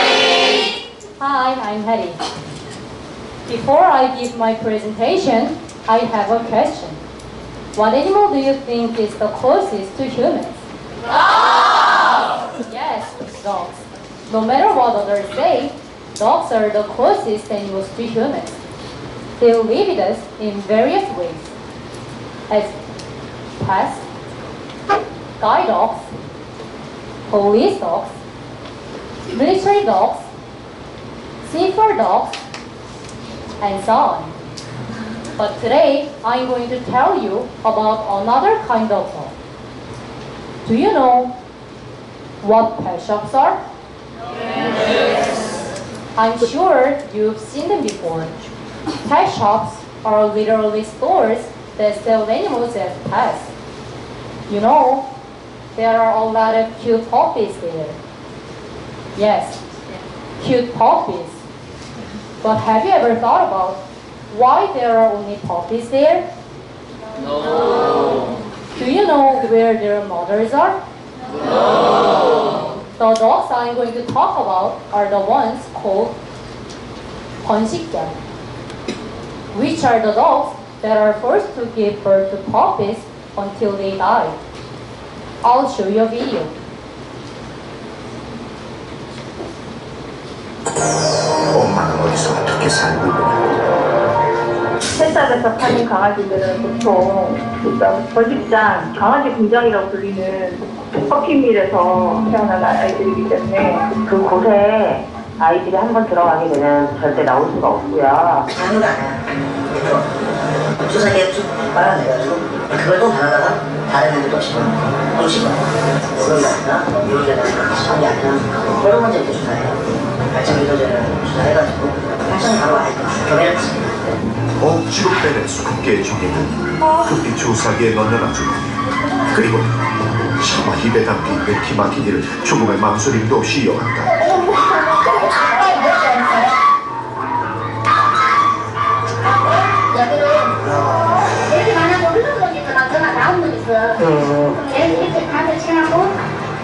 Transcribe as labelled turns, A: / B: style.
A: Hi, I'm Hattie. Before I give my presentation, I have a question. What animal do you think is the closest to humans? Dogs! Yes, dogs. No matter what others say, dogs are the closest animals to humans. They live with us in various ways. As pets, guide dogs, police dogs, military dogs, sniffer dogs, and so on. But today, I'm going to tell you about another kind of dog. Do you know what pet shops are? Yes. I'm sure you've seen them before. Pet shops are literally stores that sell animals as pets. You know, there are a lot of cute puppies there. Yes, cute puppies. But have you ever thought about why there are only puppies there? No. Do you know where their mothers are? No. The dogs I'm going to talk about are the ones called 번식견, which are the dogs that are forced to give birth to puppies until they die. I'll show you a video.
B: 엄마는 어디서 어떻게 살고 있느냐
C: 햇살에서 파는 강아지들은 보통 일단 버식장 강아지 공장이라고 불리는 퍼킹밀에서 태어난 아이들이기 때문에
D: 그 곳에 아이들이 한 번 들어가게 되면 절대 나올 수가 없고요.
E: 주사기에 쭉 빨아내가지고 그걸 또 바르다가 다른 애들 또 집어넣고 또 집어넣고 그런다든가 이런 데다가 하는 게 아니라 여러 번째 이렇게 주사해요. 발전 유도제를 주사해가지고 발전이 바로 아이들 교배를 했습니다.
B: 억지로 빼낸 수컷개의 종이는 급히 주사기에 넣느라 주고 그리고 차마 입에 담긴 그 기막히기를 조금의 망설임도 없이 이어간다
F: 맛없다. 나오고